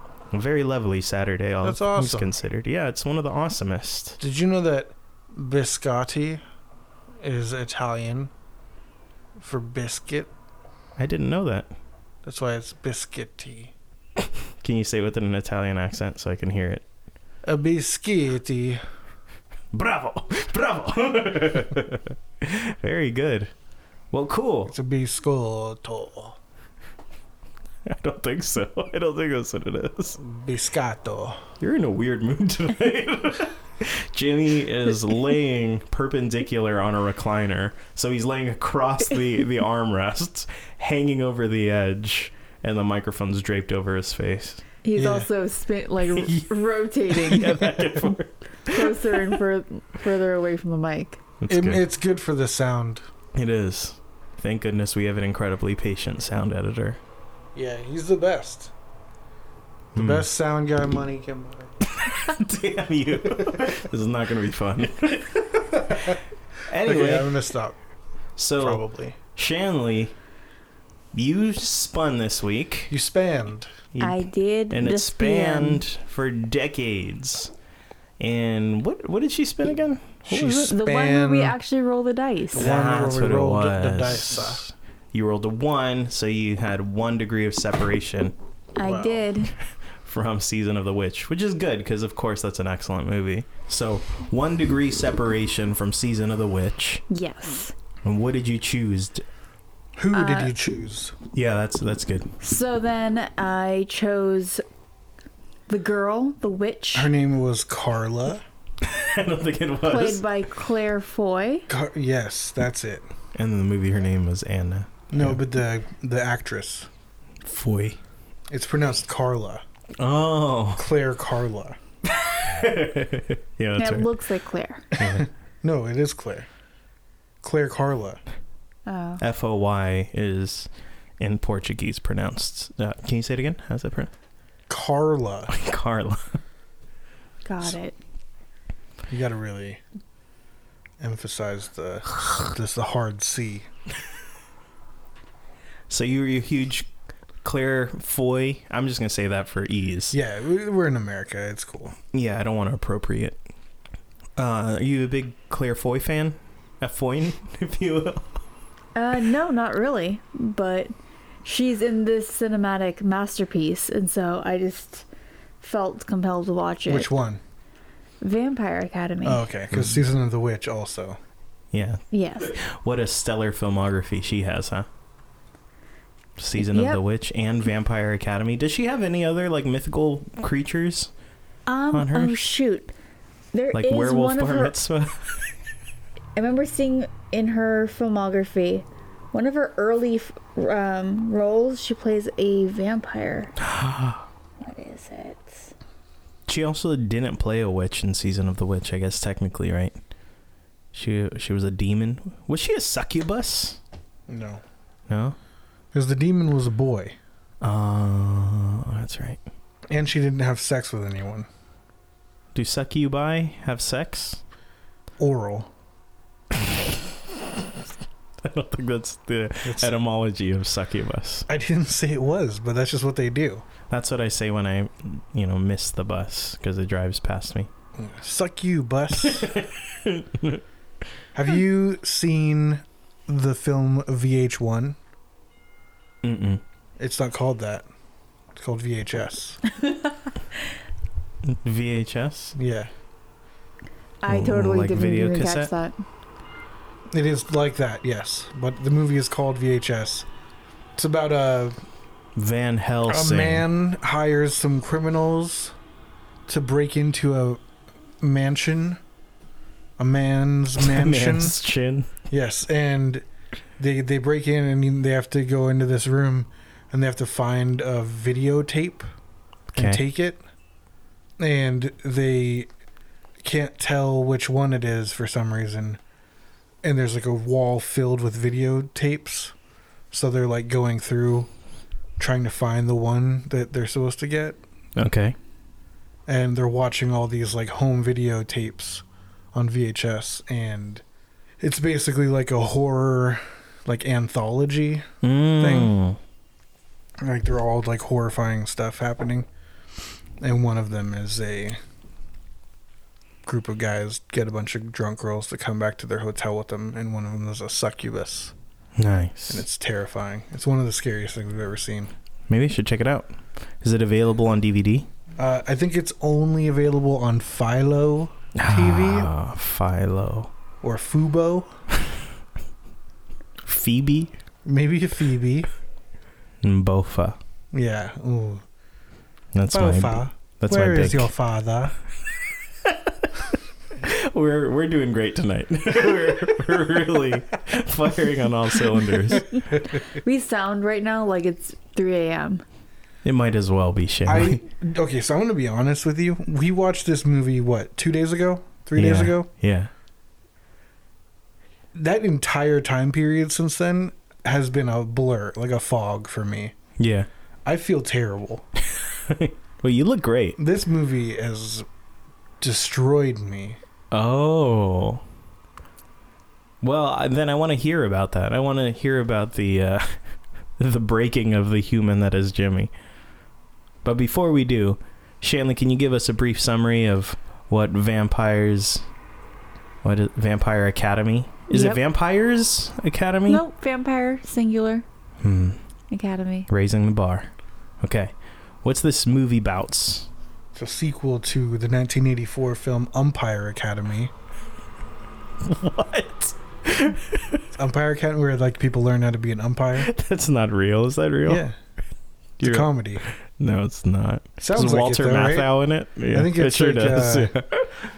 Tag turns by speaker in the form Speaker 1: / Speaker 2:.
Speaker 1: A very lovely Saturday. All
Speaker 2: That's
Speaker 1: things
Speaker 2: awesome.
Speaker 1: considered. Yeah, it's one of the awesomest.
Speaker 2: Did you know that biscotti is Italian for biscuit.
Speaker 1: I didn't know that.
Speaker 2: That's why it's biscuity.
Speaker 1: Can you say it with an Italian accent so I can hear it?
Speaker 2: A biscuity.
Speaker 1: Bravo! Bravo! Very good. Well, cool.
Speaker 2: It's a biscotto.
Speaker 1: I don't think so. I don't think that's what it is.
Speaker 2: Biscotto.
Speaker 1: You're in a weird mood tonight. Jimmy is laying perpendicular on a recliner, so he's laying across the the armrests, hanging over the edge, and the microphone's draped over his face.
Speaker 3: He's
Speaker 2: Yeah.
Speaker 3: also spin like r- rotating
Speaker 1: Yeah, back and forth.
Speaker 3: closer and fur- further away from the mic.
Speaker 1: It's
Speaker 2: It,
Speaker 1: good.
Speaker 2: it's good for the sound.
Speaker 1: It is. Thank goodness we have an incredibly patient sound editor.
Speaker 2: Yeah, he's the best. The
Speaker 1: Hmm.
Speaker 2: best sound guy money can buy.
Speaker 1: Damn you. this is not going to be fun. anyway,
Speaker 2: Okay, I'm gonna stop.
Speaker 1: so
Speaker 2: probably
Speaker 1: Shanley, you spun this week.
Speaker 2: you spanned.
Speaker 1: You-
Speaker 3: I did.
Speaker 1: and
Speaker 3: the
Speaker 1: it
Speaker 3: span.
Speaker 1: spanned for decades. And what what did she spin again? What
Speaker 2: She
Speaker 1: was it?
Speaker 2: spanned.
Speaker 3: The one where we actually roll the dice.
Speaker 2: The one where we rolled the dice.
Speaker 1: You rolled a one, so you had one degree of separation
Speaker 2: Wow.
Speaker 3: I did.
Speaker 1: from Season of the Witch, which is good because, of course, that's an excellent movie. So, one degree separation from Season of the Witch.
Speaker 3: Yes.
Speaker 1: And what did you choose? t-
Speaker 2: Who
Speaker 3: Uh,
Speaker 2: did you choose?
Speaker 1: Yeah, that's that's good.
Speaker 3: So then I chose the girl, the witch,
Speaker 2: Her name was Carla.
Speaker 1: I don't think it
Speaker 3: played
Speaker 1: was.
Speaker 3: by Claire Foy.
Speaker 2: Car- yes, that's it.
Speaker 1: And in the movie, her name was Anna
Speaker 2: No,
Speaker 1: Yeah.
Speaker 2: but the the actress.
Speaker 1: Foy.
Speaker 2: It's pronounced Carla.
Speaker 1: Oh,
Speaker 2: Claire Carla.
Speaker 1: yeah,
Speaker 3: Yeah, it
Speaker 1: that's right.
Speaker 3: looks like Claire.
Speaker 2: No, it is Claire. Claire Carla.
Speaker 3: Oh.
Speaker 1: F O Y is in Portuguese pronounced. Uh, can you say it again? How's that pronounced?
Speaker 2: Carla.
Speaker 1: Carla.
Speaker 3: Got it.
Speaker 2: You gotta really emphasize the this the hard C.
Speaker 1: So you were a huge Claire Foy. I'm just gonna say that for ease.
Speaker 2: Yeah, we- we're in America. It's cool.
Speaker 1: Yeah, I don't want to appropriate. Uh, are you a big Claire Foy fan? A Foyn, if you will.
Speaker 3: Uh, no, not really. But she's in this cinematic masterpiece, and so I just felt compelled to watch it.
Speaker 2: Which one?
Speaker 3: Vampire Academy.
Speaker 2: Oh, okay. Because season of the witch also.
Speaker 1: Yeah.
Speaker 3: Yes.
Speaker 1: What a stellar filmography she has, huh? Season of
Speaker 3: Yep.
Speaker 1: the Witch and Vampire Academy. Does she have any other like mythical creatures
Speaker 3: Um.
Speaker 1: On her?
Speaker 3: Oh shoot. There is
Speaker 1: like werewolf
Speaker 3: one of
Speaker 1: bar
Speaker 3: her.
Speaker 1: mitzvah?
Speaker 3: I remember seeing in her filmography, one of her early f- um, roles, she plays a vampire. what is it?
Speaker 1: She also didn't play a witch in season of the witch, I guess technically, right? She she was a demon. Was she a succubus?
Speaker 2: No.
Speaker 1: No.
Speaker 2: Because the demon was a boy,
Speaker 1: Oh, that's right.
Speaker 2: and she didn't have sex with anyone.
Speaker 1: Do succubi have sex?
Speaker 2: Oral.
Speaker 1: I don't think that's the
Speaker 2: It's, I,
Speaker 1: etymology of succubus.
Speaker 2: didn't say it was, but that's just what they do.
Speaker 1: That's what I say when I, you know, miss the bus because it drives past me.
Speaker 2: Suck you, bus. have you seen the film VH1?
Speaker 1: Mm-mm.
Speaker 2: It's not called that. It's called VHS.
Speaker 1: VHS.
Speaker 2: Yeah.
Speaker 3: I
Speaker 1: Oh,
Speaker 3: totally
Speaker 1: like
Speaker 3: didn't
Speaker 1: video
Speaker 3: even
Speaker 1: cassette?
Speaker 3: catch that.
Speaker 2: It is like that, yes. But the movie is called VHS. It's about a
Speaker 1: Van
Speaker 2: a
Speaker 1: Helsing.
Speaker 2: man hires some criminals to break into a mansion, a man's mansion.
Speaker 1: Man's chin.
Speaker 2: Yes, and they they break in and they have to go into this room and they have to find a videotape and
Speaker 1: Okay.
Speaker 2: take it. And they can't tell which one it is for some reason. And there's like a wall filled with videotapes. So they're like going through trying to find the one that they're supposed to get
Speaker 1: Okay.
Speaker 2: and they're watching all these like home videotapes on VHS and it's basically like a horror like anthology
Speaker 1: Mm.
Speaker 2: like they're all like horrifying stuff happening and one of them is a group of guys get a bunch of drunk girls to come back to their hotel with them, and one of them is a succubus, and
Speaker 1: Nice.
Speaker 2: it's terrifying. It's one of the scariest things we've ever seen.
Speaker 1: Maybe I should check it out. Is it available on DVD?
Speaker 2: Uh, I think it's only available on Philo TV
Speaker 1: Ah, Philo.
Speaker 2: or Fubo,
Speaker 1: Phoebe
Speaker 2: maybe a Phoebe.
Speaker 1: and Bofa.
Speaker 2: Yeah, ooh,
Speaker 1: That's my
Speaker 2: Bofa.
Speaker 1: that's
Speaker 2: Where
Speaker 1: my
Speaker 2: is
Speaker 1: big.
Speaker 2: your father?
Speaker 1: We're we're doing great tonight. we're, we're really firing on all cylinders.
Speaker 3: We sound right now like it's 3 a.m.
Speaker 1: It might as well be Shanley.
Speaker 2: I okay, so I'm gonna be honest with you. We watched this movie what two days ago, three days
Speaker 1: Yeah.
Speaker 2: ago.
Speaker 1: Yeah.
Speaker 2: That entire time period since then has been a blur, like a fog for me.
Speaker 1: Yeah.
Speaker 2: I feel terrible.
Speaker 1: Well, you look great.
Speaker 2: This movie has destroyed me.
Speaker 1: Oh. Well, I- then I want to hear about that. I want to hear about the uh, the breaking of the human that is Jimmy. But before we do, Shanley, can you give us a brief summary of what vampires? What is, Vampire Academy? Is it
Speaker 3: Yep.
Speaker 1: Vampires Academy?
Speaker 3: Nope, vampire, singular,
Speaker 1: Hmm.
Speaker 3: academy.
Speaker 1: Raising the bar. Okay. What's this movie bouts?
Speaker 2: It's a sequel to the 1984 film Umpire Academy.
Speaker 1: What?
Speaker 2: It's Umpire Academy, where like people learn how to be an umpire.
Speaker 1: That's not real. Is that real?
Speaker 2: Yeah, it's a
Speaker 1: You're-
Speaker 2: comedy.
Speaker 1: no, it's not.
Speaker 2: Sounds
Speaker 1: is
Speaker 2: like
Speaker 1: Walter
Speaker 2: it, though, right?
Speaker 1: Matthau in it? Yeah,
Speaker 2: I think
Speaker 1: it
Speaker 2: it's
Speaker 1: sure
Speaker 2: like,
Speaker 1: does.
Speaker 2: uh,